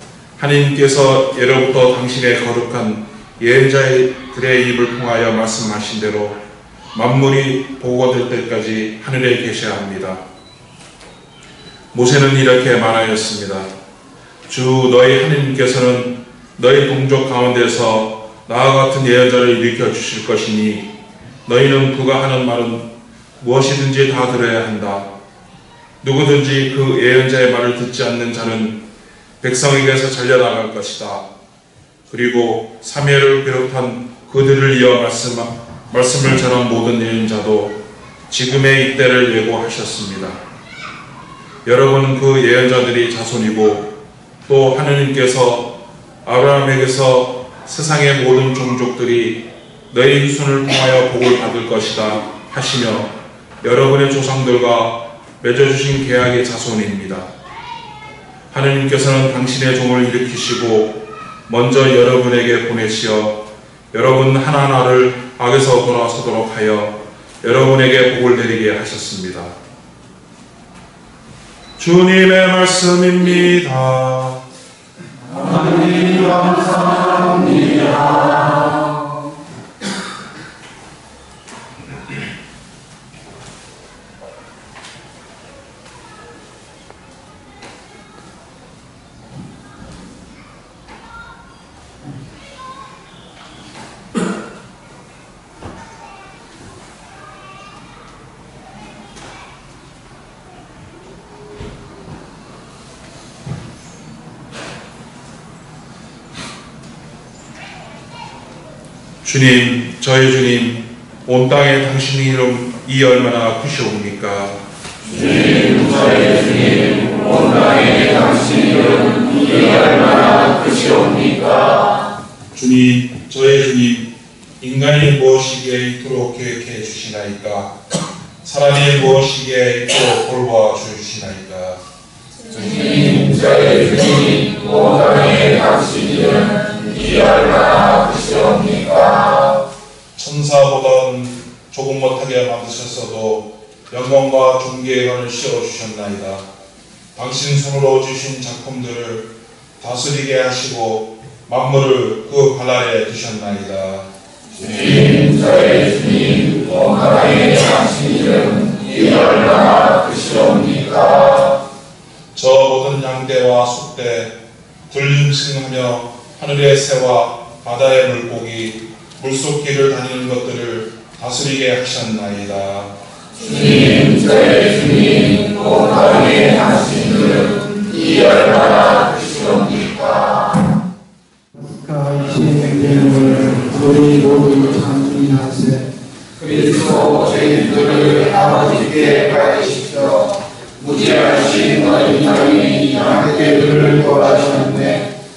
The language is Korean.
하나님께서 예로부터 당신의 거룩한 예언자들의 입을 통하여 말씀하신 대로 만물이 보고될 때까지 하늘에 계셔야 합니다. 모세는 이렇게 말하였습니다. 주 너희 하나님께서는 너희 동족 가운데서 나와 같은 예언자를 일으켜 주실 것이니 너희는 그가 하는 말은 무엇이든지 다 들어야 한다. 누구든지 그 예언자의 말을 듣지 않는 자는 백성에게서 잘려나갈 것이다. 그리고 사무엘을 비롯한 그들을 이어 말씀, 말씀을 전한 모든 예언자도 지금의 이때를 예고하셨습니다. 여러분은 그 예언자들이 자손이고 또 하느님께서 아브라함에게서 세상의 모든 종족들이 너희 후손을 통하여 복을 받을 것이다 하시며 여러분의 조상들과 맺어주신 계약의 자손입니다. 하느님께서는 당신의 종을 일으키시고 먼저 여러분에게 보내시어 여러분 하나하나를 악에서 돌아서도록 하여 여러분에게 복을 내리게 하셨습니다. 주님의 말씀입니다. 하느님 감사합니다. 주님, 저희 주님, 온 땅에 당신 이름이 얼마나 크시옵니까? 주님, 저희 주님, 온 땅에 당신 이름 이 얼마나 크시옵니까? 주님, 저희 주님, 인간이 무엇이기에 이토록 계획해? 주시나이까 사람이 무엇이기에 또 돌보아 주시나이까 주님 저의 주님 오당의 당신은 이 얼마나 크시옵니까 천사보단 조금 못하게 만드셨어도 영광과 존귀의 관을 씌워주셨나이다. 당신 손으로 주신 작품들을 다스리게 하시고 만물을 그 발아래 두셨나이다. 주님 저의 주님 오당의 당신은 이 얼마나 크시옵니까 저 모든 양떼와 숫대, 들짐승하며 하늘의 새와 바다의 물고기, 물속 길을 다니는 것들을 다스리게 하셨나이다. 주님 저의 주님 오당의 당신은 이 얼마나 크시옵니까 가이 생명을 우리 모두 찬미하세 그리스도 죄인들을 아버지께 받으십시오. 무지하신 너희 땅이 양떼들을 구하셨네.